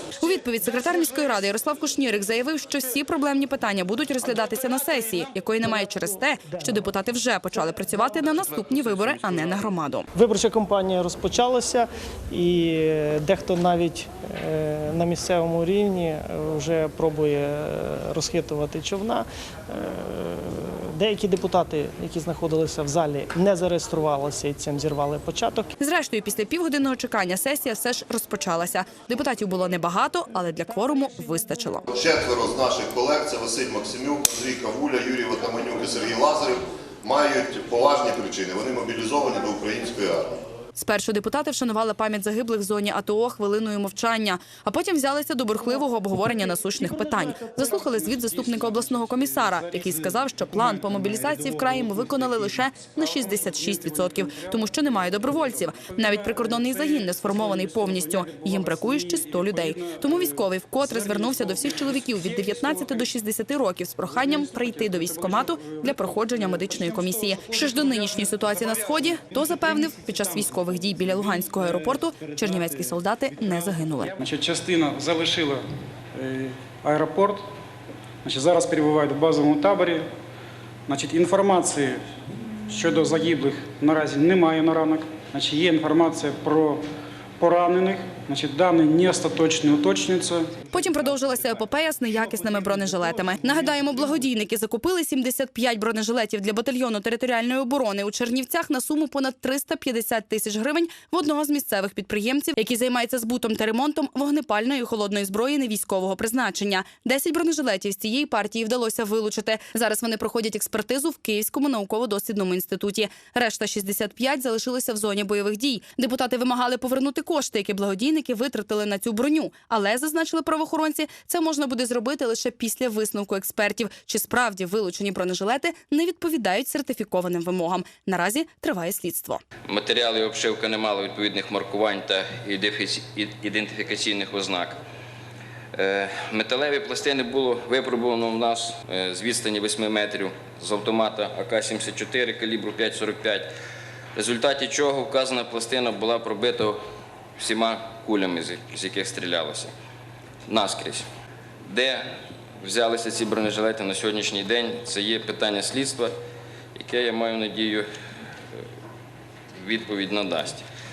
У відповідь секретар міської ради Ярослав Кушнірик заявив, що всі проблемні питання будуть розглядатися на сесії, якої немає через те, що депутати вже почали працювати на наступні вибори, а не на громаду. Виборча кампанія розпочалася, і дехто навіть е, на місцевому рівні е, вже пробує е, розхитувати човна. Деякі депутати, які знаходилися в залі, не зареєструвалися і цим зірвали початок. Зрештою, після півгодинного чекання сесія все ж розпочалася. Депутатів було небагато, але для кворуму вистачило. Четверо з наших колег це Василь Максимюк, Андрій Кавуля, Юрій Ватаманюк і Сергій Лазарів. мають поважні причини. Вони мобілізовані до української армії. Спершу депутати вшанували пам'ять загиблих в зоні АТО хвилиною мовчання, а потім взялися до бурхливого обговорення насущних питань. Заслухали звіт заступника обласного комісара, який сказав, що план по мобілізації в краї виконали лише на 66%, тому що немає добровольців. Навіть прикордонний загін не сформований повністю. Їм бракує ще 100 людей. Тому військовий вкотре звернувся до всіх чоловіків від 19 до 60 років з проханням прийти до військкомату для проходження медичної комісії. Що ж до нинішньої ситуації на сході, то запевнив, під час військових дій біля Луганського аеропорту чернівецькі солдати не загинули. Частина залишила е, аеропорт. Зараз перебувають в базовому таборі. Інформації щодо загиблих наразі немає на ранок. Є інформація про поранених. Значить, дані не остаточно уточнюються. Потім продовжилася епопея з неякісними бронежилетами. Нагадаємо, благодійники закупили 75 бронежилетів для батальйону територіальної оборони у Чернівцях на суму понад 350 тисяч гривень в одного з місцевих підприємців, який займається збутом та ремонтом вогнепальної і холодної зброї невійськового призначення. 10 бронежилетів з цієї партії вдалося вилучити. Зараз вони проходять експертизу в Київському науково-дослідному інституті. Решта 65 залишилися в зоні бойових дій. Депутати вимагали повернути кошти, які благодійники витратили на цю броню. Але зазначили правоохоронці, це можна буде зробити лише після висновку експертів. Чи справді вилучені бронежилети не відповідають сертифікованим вимогам? Наразі триває слідство. Матеріали і обшивка не мали відповідних маркувань та ідентифікаційних ознак. Е, Металеві пластини було випробовано в нас е, з відстані 8 метрів з автомата АК-74 калібру 5,45, в результаті чого вказана пластина була пробита всіма кулями, з- яких стрілялося, наскрізь. Де взялися ці бронежилети на сьогоднішній день, це є питання слідства, яке, я маю надію, відповідь надасть.